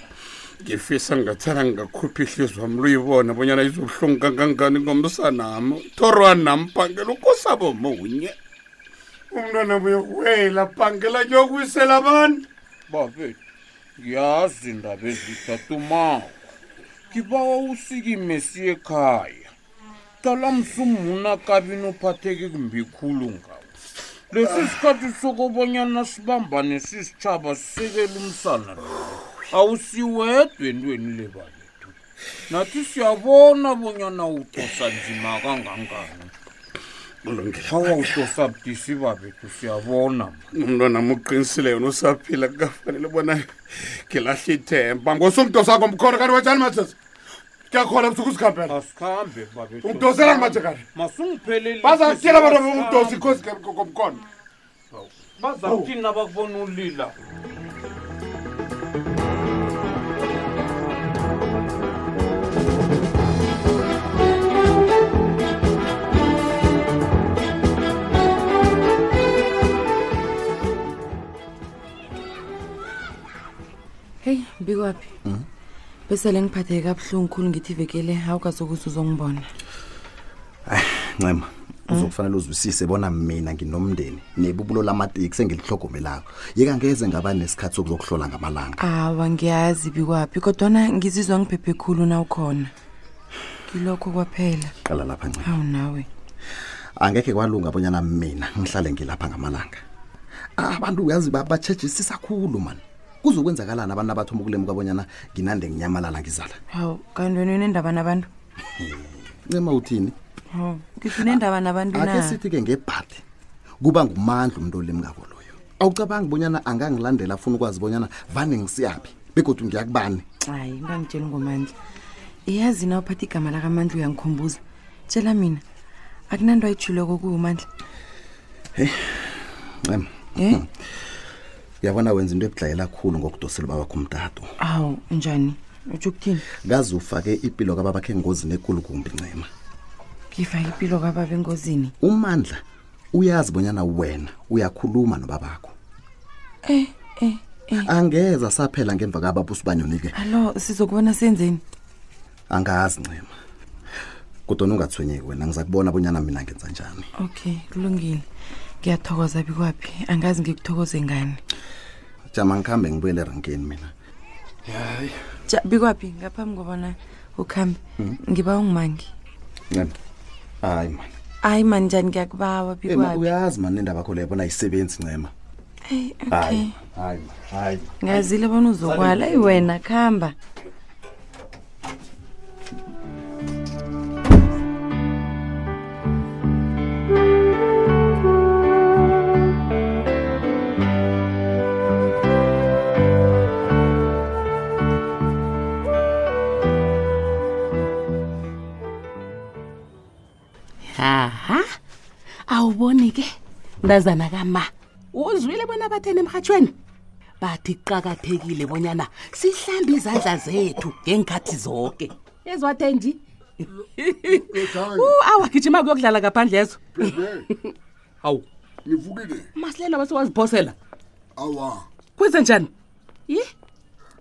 ngifisa ngathela ngingakhuphi ihlizi wami luyibona bonyana izobuhlungu kangangani ngomsanami thorwanami bhangela ukosabo munye umntwana buyokuwela bhangela kuyokuwisela abantu babethu ngiyazi ndaba ezita dumawo ngibawa usikime siye ekhaya cala msumuna kabini uphatheke kumbi khulu ngawo lesi sikhathi sokobonyana sibambane sisitshaba sisekele umsana lowo awusiwedwe entweni le babethu nathi siyabona bonyana udosa nzima kangangani awawudosa budisi babethu siyabona ma umntwanami uqinisile yona usaphila kukafanele ubona ngilahle ithemba ngosumdosa akho mkhona kanti wetshani matheza kuyakhola busuku uzikhambela asikhambe babethu ungidosela ngimajekane masungipheleli bazakutshela abantu abamdosa ikhosi ngomkhona bazakuthini nabakubona ulila heyi bikwaphi besele ngiphatheke kabuhlungu khulu ngithi ivekele awukazokuthi uzongibona ncema uzokufanele uzwisise bona mina nginomndeni nebubulo lamateksi engilihlogomelako yeka ngeze ngaba nesikhathi sokuzokuhlola ngamalanga awa ngiyazi bikwaphi kodwana ngizizwa ngiphephe khulu na ukhona ngilokho kwaphela qala lapha ncema hawu nawe angekhe kwalunga abonyana mina ngihlale ngilapha ngamalanga abantu uyazi batshejisisa khulu mani kuzokwenzakalani abantu abathoma ukulemuka abonyana nginande nginyamalala ngizala hawu kanti wena unendaba nabantu ncema uthini hawu ngithi unendaba nabantu na ake sithi-ke ngebhadi kuba ngumandla umuntu olemukako loyo awucabangi bonyana angangilandela afuna ukwazi bonyana vane ngisiyaphi begodwa ngiyakubani hayi ngangitshela ngomandla iyazi na uphatha igama lakamandla uyangikhumbuza tshela mina akunanto ayitshileko kuwumandla ncema Hmm. um uyabona wenza into ebudlayela khulu ngokudosela ubabakho umtato awu njani utsho ukuthini kaze ufake impilo kababakho engozini ekulu kumbi ncema ngifake impilo kababa engozini umandla uyazi bonyana wena uyakhuluma nobabakho Eh, eh, angeza saphela ngemva kababa usibanyoni-ke alo sizokubona senzeni angazi ncema kodwana ungathwenyeki wena ngiza kubona bonyana mina ngenza njani okay kulungile ngiyathokoza bikwaphi angazi ngikuthokoze ngani jama ngikhambe ngibuyele erankeni mina ja bikwaphi ngaphambi kobana ukuhambe Hmm. ngiba ungimangi ncema hayi mani hayi mani njani ngiyakubawa Eh, ma, bikwaphi uyazi mani indaba yakho leyo bona ayisebenzi ncema Hey, okay hayi hayi ma, hayi ma. ngazile bona uzokwala eyi wena kuhamba haha awuboni ke mntazana kama uzwile bona bathena emhatshweni bathi qakathekile bonyana sihlambe izandla zethu ngeenkhathi zonke ezwathe nje U, awa gijima kuyokudlala ngaphandle yezo hawu nivukile masilela basewazibhosela awa kwenze njani yi